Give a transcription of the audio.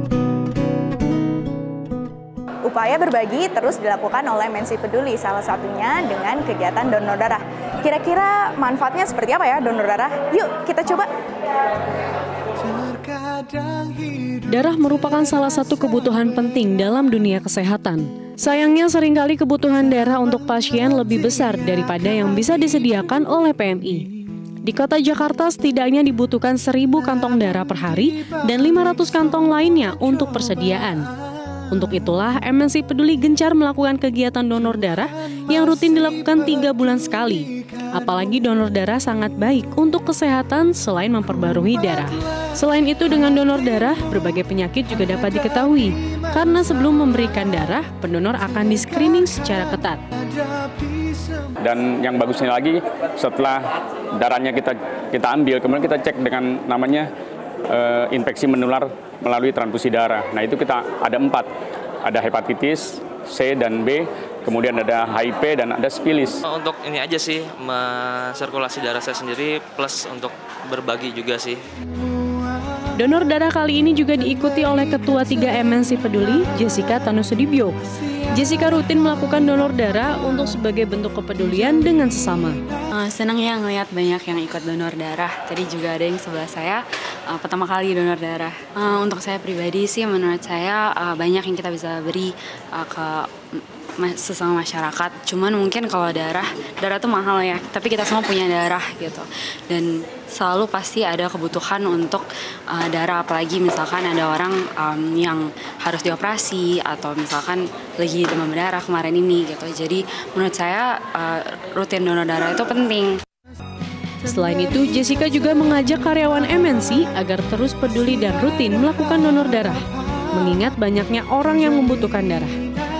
Upaya berbagi terus dilakukan oleh MNC Peduli, salah satunya dengan kegiatan donor darah. Kira-kira manfaatnya seperti apa ya donor darah? Yuk kita coba. Darah merupakan salah satu kebutuhan penting dalam dunia kesehatan. Sayangnya sering kali kebutuhan darah untuk pasien lebih besar daripada yang bisa disediakan oleh PMI. Di kota Jakarta setidaknya dibutuhkan 1000 kantong darah per hari dan 500 kantong lainnya untuk persediaan. Untuk itulah MNC Peduli gencar melakukan kegiatan donor darah yang rutin dilakukan tiga bulan sekali. Apalagi donor darah sangat baik untuk kesehatan selain memperbarui darah. Selain itu dengan donor darah, berbagai penyakit juga dapat diketahui. Karena sebelum memberikan darah, pendonor akan di-screening secara ketat. Dan yang bagusnya lagi, setelah darahnya kita kita ambil, kemudian kita cek dengan namanya uh, infeksi menular melalui transfusi darah. Nah itu kita ada empat, ada hepatitis C dan B, kemudian ada HIV dan ada spilis. Untuk ini aja sih, sirkulasi darah saya sendiri plus untuk berbagi juga sih. Donor darah kali ini juga diikuti oleh Ketua 3 MNC Peduli, Jessica Tanusudibyo. Jessica rutin melakukan donor darah untuk sebagai bentuk kepedulian dengan sesama. Uh, senang ya ngelihat banyak yang ikut donor darah. Tadi juga ada yang sebelah saya uh, pertama kali donor darah. Uh, untuk saya pribadi sih menurut saya uh, banyak yang kita bisa beri uh, ke sesama masyarakat. Cuman mungkin kalau darah, darah tuh mahal ya. Tapi kita semua punya darah gitu. Dan selalu pasti ada kebutuhan untuk uh, darah. Apalagi misalkan ada orang um, yang harus dioperasi atau misalkan lagi demam berdarah kemarin ini gitu. Jadi menurut saya uh, rutin donor darah itu penting. Selain itu, Jessica juga mengajak karyawan MNC agar terus peduli dan rutin melakukan donor darah, mengingat banyaknya orang yang membutuhkan darah.